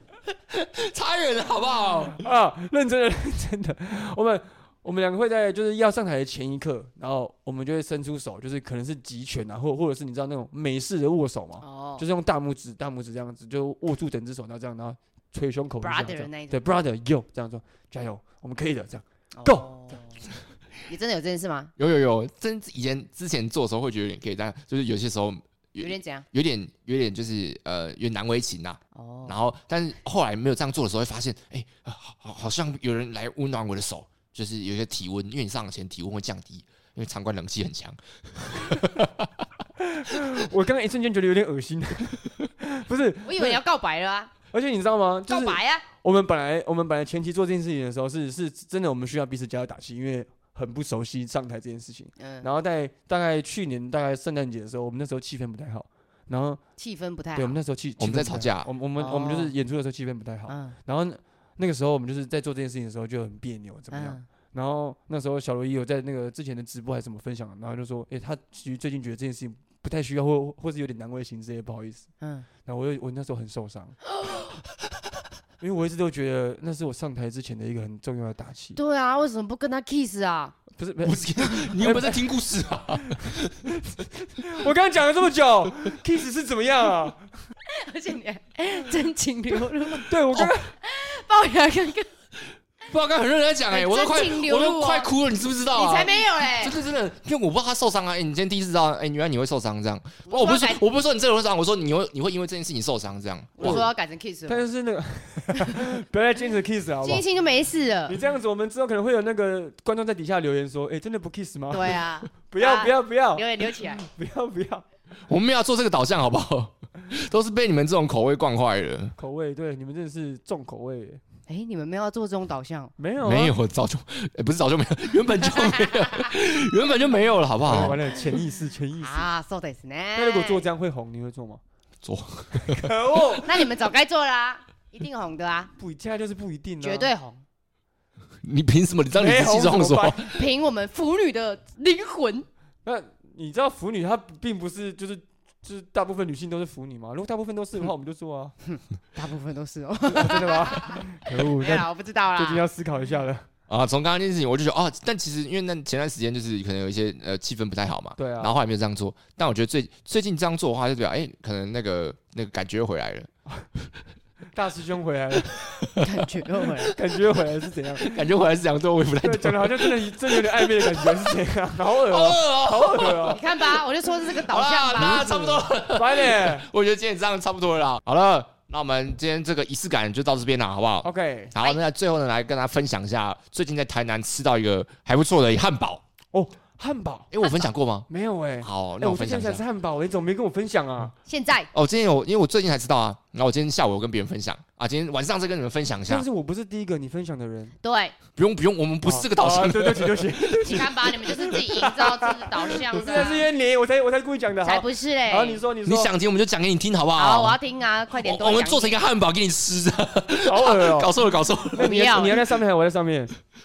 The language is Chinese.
差远了，好不好？啊，认真的 认真的，我们我们两个会在就是要上台的前一刻，然后我们就会伸出手，就是可能是集拳啊，或或者是你知道那种美式的握手嘛，哦就是用大拇指大拇指这样子就握住整只手，然后这样，然后捶胸口一下，brother 这的样那一种对。brother yo 这样说，加油，我们可以的这样。Go 够， 你真的有这件事吗？有有有，真以前之前做的时候会觉得有点可以，但就是有些时候有有点怎样？有点有点就是呃有点难为情呐、哦，然后，但是后来没有这样做的时候，会发现，哎、呃好好好像有人来温暖我的手，就是有一些体温，因为你上前体温会降低，因为场馆冷气很强。我刚刚一瞬间觉得有点恶心， 不是，我以为你要告白了啊，而且你知道吗？就告是白啊，我们本来我们本来前期做这件事情的时候是是真的，我们需要彼此加油打气，因为很不熟悉上台这件事情。嗯，然后在大概去年大概圣诞节的时候，我们那时候气氛不太好，然后气氛不太对我好们，那时候气我们气在氛吵不太架好我们我们我们就是演出的时候气氛不太好，哦嗯然后那个时候我们就是在做这件事情的时候就很别扭，怎么样？嗯，然后那时候小罗也有在那个之前的直播还是什么分享，然后就说，诶，他其实最近觉得这件事情不太需要，或或是有点难为情之类，不好意思。嗯，然后我又我那时候很受伤，因为我一直都觉得那是我上台之前的一个很重要的打气，对啊，为什么不跟他 kiss 啊？不是不不是，是，你有没有在听故事啊？我刚刚讲了这么久 ，kiss 是怎么样啊？而且 你还真情流露， 对我刚刚龅牙哥哥， 不知道刚很认真在讲哎、哎我都快真情流我露哦都快哭了，你知不知道、啊？你才没有 嘞真，的真的，因为我不知道他受伤啊！哎、你今天第一次知道，哎、原来你会受伤这样。哇我不是我说改我不是说你这个人受伤，我说你会你会因为这件事情受伤这样。哦我说要改成 kiss，了但是那个 不要再坚持 kiss 了好不好金？星就没事了 你。这样子，我们之后可能会有那个观众在底下留言说：“哎、真的不 kiss 吗？”对啊，不要啊不要不要留也留起 来。不要不要，我们没有要做这个导向好不好？ 都是被你们这种口味惯坏了。口味对你们真的是重口味耶，哎，你们没有要做这种导向，没有、啊、没有，早就、哎不是早就没有，原本就没有， 原本就没有了，好不哎好？完了潜意识潜意识。啊，so this 呢？那如果做这样会红，你会做吗？做，可恶，那你们早该做啦、一定红的啊，不一，现在就是不一定、啊，绝对红，你凭什么？你让你自没己红怎装么什么？办？凭我们腐女的灵魂。那你知道腐女她并不是就是就是大部分女性都是腐女吗？如果大部分都是的嗯话，我们就做啊，大部分都是哦，真 的吗？可恶，没有那啦，我不知道最近啦。要思考一下了。啊，从刚刚那件事情，我就觉得哦，但其实因为那前段时间就是可能有一些呃气氛不太好嘛，对啊然后后来没有这样做，但我觉得最最近这样做的话，就表哎、可能那个那个感觉又回来了，大师兄回来了， 感觉又回来，感觉回来是 怎样？ 感觉回来是这样做，我也不太对，懂。讲的好像真的真的有点暧昧的感觉是 怎样？好恶好饿哦、哦好恶哦、你看吧，我就说是这个好导啦向，那吧。差不多了，烦嘞。 我觉得今天这样差不多了啦。好了，那我们今天这个仪式感就到这边了，好不好？ OK，好，那最后呢，来跟大家分享一下最近在台南吃到一个还不错的汉堡。汉堡哎，我分享过 吗？没有哎、好，哎、那我我分最享近一才下吃。汉堡，你怎么没跟我分享啊？现在哦，今天有，因为我最近才知道啊。然后我今天下午有跟别人分享啊，今天晚上再跟你们分享一下但。是我不是第一个你分享的人，对，不用不用，我们不是这个导哦向啊。对对不起对不 起，你看吧，你们就是自己营造自己的导 向真的是因的、为你，我才我才故意讲的。啊，才好，不是好，你嘞。说你你说，想听我们就讲给你听，好不好，好？我要听啊，快点我多我讲一点。们做成一个汉堡给你吃，好恶哦、搞错了搞错了。那你要不要你要在上面还是我在上面？